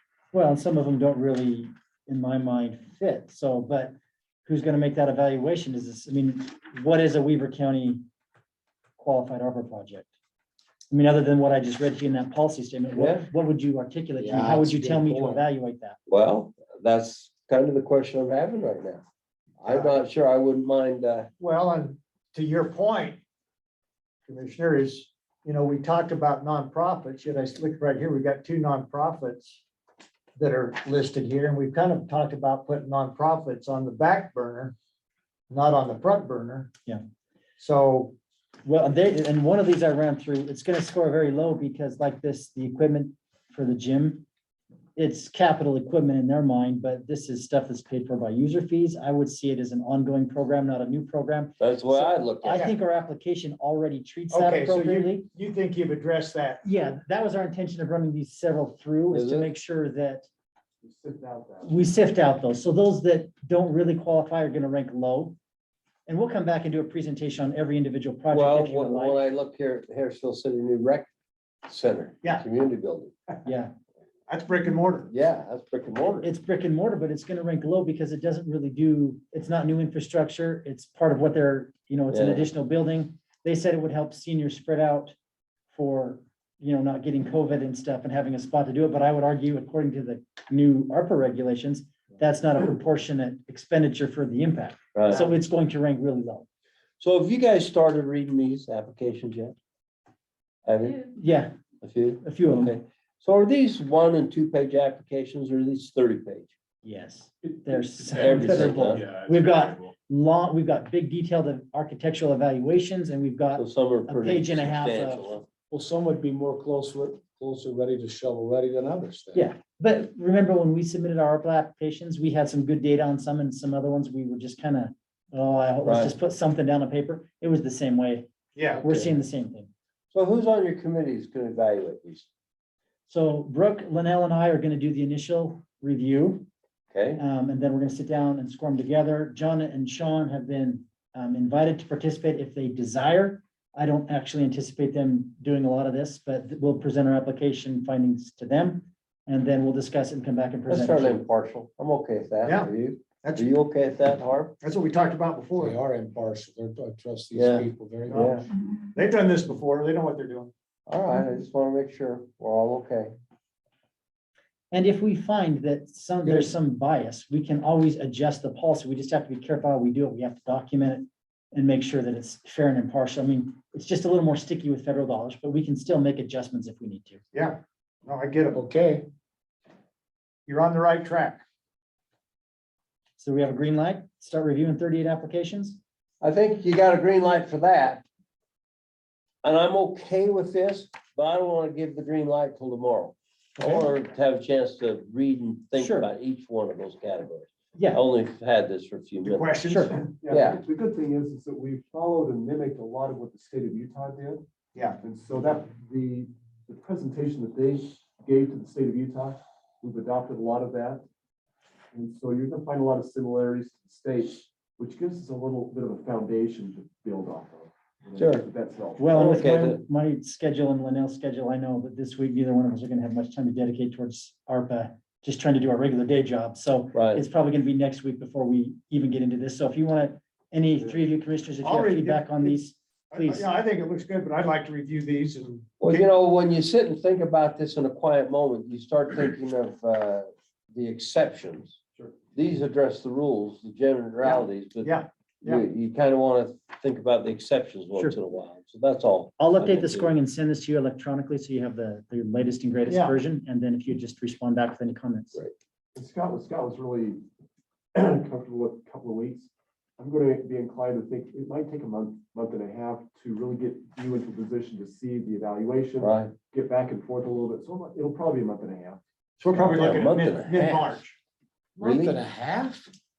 Well, some of them don't really, in my mind, fit, so, but who's gonna make that evaluation? Is this, I mean, what is a Weaver County qualified arbor project? I mean, other than what I just read to you in that policy statement, Yeah. what, what would you articulate? to me? Yeah, How would that's a you tell good me to point. evaluate that? Well, that's kind of the question I'm having right now. I'm not sure I wouldn't mind, uh, Well, and to your point, Commissioner, is, you know, we talked about nonprofits, yet I look right here, we've got two nonprofits that are listed here, and we've kind of talked about putting nonprofits on the back burner, not on the front burner. Yeah. So, Well, they, and one of these I ran through, it's gonna score very low because like this, the equipment for the gym. It's capital equipment in their mind, but this is stuff that's paid for by user fees. I would see it as an ongoing program, not a new program. that's what I'd look I at. think our application already treats that Okay, so you- appropriately. you think you've addressed that? Yeah, that was our intention of running these several through is Is to it? make sure that we sift out those. So those that don't really qualify are gonna rank low. And we'll come back and do a presentation on every individual Well, project if you when, would when like. I look here, at Harrisville City New Rec Center. Yeah. Community building. Yeah. That's brick and mortar. Yeah, that's brick and mortar. it's brick and mortar, but it's gonna rank low because it doesn't really do, it's not new infrastructure. It's part of what they're, you know, it's an Yeah. additional building. They said it would help seniors spread out for, you know, not getting COVID and stuff and having a spot to do it. But I would argue, according to the new ARPA regulations, that's not a proportionate expenditure for the impact. Right. So it's going to rank really low. So have you guys started reading these applications yet? Have you? Yeah, A few? a few of them. Okay. So are these one and two page applications or are these thirty page? Yes, they're Everything, huh? several. We've got long, we've got big detailed architectural evaluations and we've got So some are pretty. page and a half of- substantial, huh? Well, some would be more close, re- closer ready to shovel ready than others. then. Yeah, but remember when we submitted our ARPA applications, we had some good data on some and some other ones, we were just kind of, oh, I hope, let's Right. just put something down on paper. It was the same way. Yeah. We're Okay. seeing the same thing. So who's on your committee is gonna evaluate these? So Brooke, Linnell and I are going to do the initial review. Okay, um, and then we're going to sit down and score them together. John and Sean have been um, invited to participate if they desire. I don't actually anticipate them doing a lot of this, but we'll present our application findings to them. And then we'll discuss it and come back and let's present. start it. impartial. I'm okay with that. Yeah. Are you? Are That's, you okay with that, Harv? that's what we talked about They before. are impartial. They're, I trust these Yeah. people very much. Yeah, They've done this before. They know what they're doing. all right. I just wanna make sure we're all okay. And if we find that some, there's some bias, we can always adjust the policy. We just have to be careful how we do it. We have to document it and make sure that it's fair and impartial. I mean, it's just a little more sticky with federal dollars, but we can still make adjustments if we need to. Yeah. No, I get it. Okay, You're on the right track. So we have a green light, start reviewing thirty-eight applications. I think you got a green light for that. And I'm okay with this, but I don't wanna give the green light till tomorrow. I Okay. wanna have a chance to read and think Sure. about each one of those categories. I Yeah, only had this for a few The minutes. questions. Uh, Sure. Yeah. Yeah, the good thing is, is that we followed and mimicked a lot of what the state of Utah did. Yeah. And so that, the, the presentation that they gave to the state of Utah, we've adopted a lot of that. And so you're gonna find a lot of similarities to the state, which gives us a little bit of a foundation to build off of. Sure. That's helpful. well, and with Okay, my- then. my schedule and Linnell's schedule, I know that this week neither one of us are gonna have much time to dedicate towards ARPA, just trying to do our regular day job. So Right, It's probably gonna be next week before we even get into this. So if you want, to, any three of you commissioners, if you I'll have read it. feedback on these, I- I- Please. Yeah, I think it looks good, but I'd like to review these and. well, you know, when you sit and think about this in a quiet moment, you start thinking of, uh, the exceptions. Sure. These address the rules, the generalities, but Yeah, yeah. you, you kinda wanna think about the exceptions once in a while, so that's all. I'll I update will do. the scoring and send this to you electronically, so you have the, the latest and greatest Yeah. version, and then if you just respond back with any comments. Right. And Scott was, Scott was really comfortable with a couple of weeks. I'm gonna be inclined to think it might take a month, month and a half to really get you into a position to see the evaluation. Right, get back and forth a little bit, so it'll- it'll probably be a month and a half So we're probably Yeah, a looking at month and a mid, half. mid-March. month Really? and a half?